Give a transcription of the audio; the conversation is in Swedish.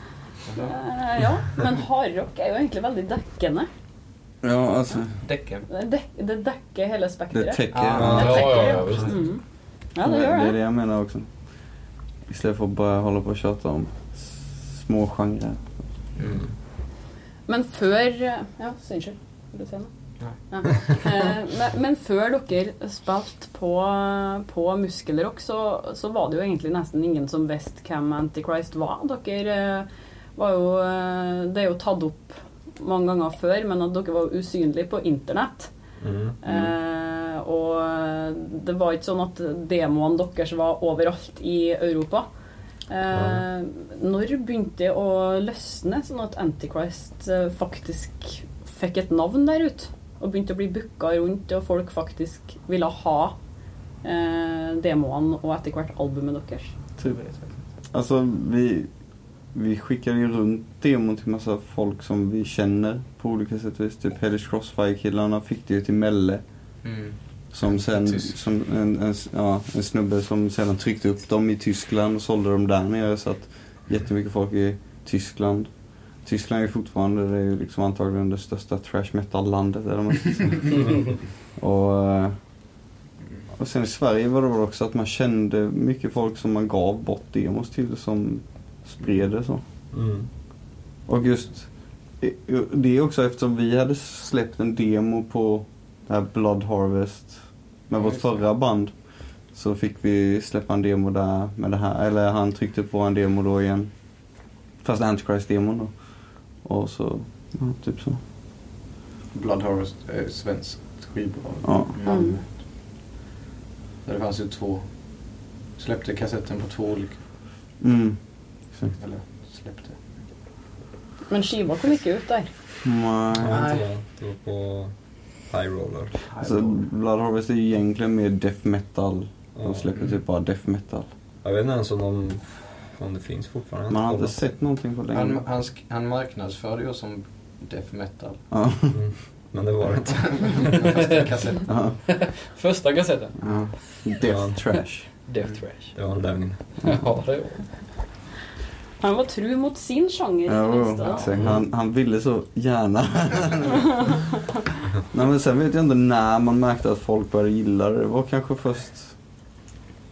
Eh, ja, Men hardrock er jo egentlig veldig dekkende. Ja, alltså. Däcken. Det, dek det dekker hele Det spekteret. täcker. Ja. Det Ja, dekker, ja, ja, visst. Mm. ja, det, det gjør är det. det jag menar också. Istället för att bara hålla på och tjata om s- små genrer. Mm. Men før Ja, unnskyld. Vil du si noe? Nei. Ja. Eh, Men, men før dere spilte på, på Muskelrock, så, så var det jo egentlig nesten ingen som visste hvem Antichrist var. Dere eh, var jo eh, Det er jo tatt opp mange ganger før, men at dere var usynlige på internett. Mm. Mm. Eh, og det var ikke sånn at demoene deres var overalt i Europa. Eh, når begynte det å løsne, sånn at Antichrist eh, faktisk fikk et navn der ute? Og begynte å bli booka rundt, og folk faktisk ville ha eh, demoene och etter hvert albumet deres. Typ. Alltså vi, vi skickade ju runt demon till massa folk som vi känner på olika sätt och vis. Typ Hellish Crossfire-killarna fick det ju till Melle. Mm. Som sen, Tysk. som en, en, ja, en snubbe som sedan tryckte upp dem i Tyskland och sålde dem där nere. Så att jättemycket folk i Tyskland. Tyskland är ju fortfarande det är ju liksom antagligen det största trash metal-landet. Eller vad man ska säga. och, eh, och sen i Sverige var det väl också att man kände mycket folk som man gav bort demos till som spred det så. Mm. Och just eh, det är också eftersom vi hade släppt en demo på det här Blood Harvest med Ja, vårt just det. förra band. Så fick vi släppa en demo där med det här. Eller han tryckte upp våran demo då igen. Fast Antichrist-demon då. Och så, ja, typ så. Blood Harvest är svenskt skivbolag. Ja. i Malmö. Mm. Där det fanns ju två. Släppte kassetten på två olika. Mm. Eller släppte. Men skiva kom ikke ut der. Nej. Ja, det var- det var på High Roller. Alltså, Blood Harvest är ju egentligen mer death metal. Ja. De släpper typ bara death metal. Jag vet inte ens om, de, om det finns fortfarande. Man har inte Kolla. sett någonting på länge. Han, han, sk- han marknadsförde ju oss som death metal. Ja. Mm. Men det var det inte. Den första kassetten. Ja. Första kassetten. Ja. Death trash. Death Trash. Det var en lögn. Ja, det var Han var tro mot sin sjanger. i det Jo, meste, da. oh, exakt. Han, han ville så gärna. Nej, men sen vet jag inte när man märkte att folk började gilla det. Det var kanske först...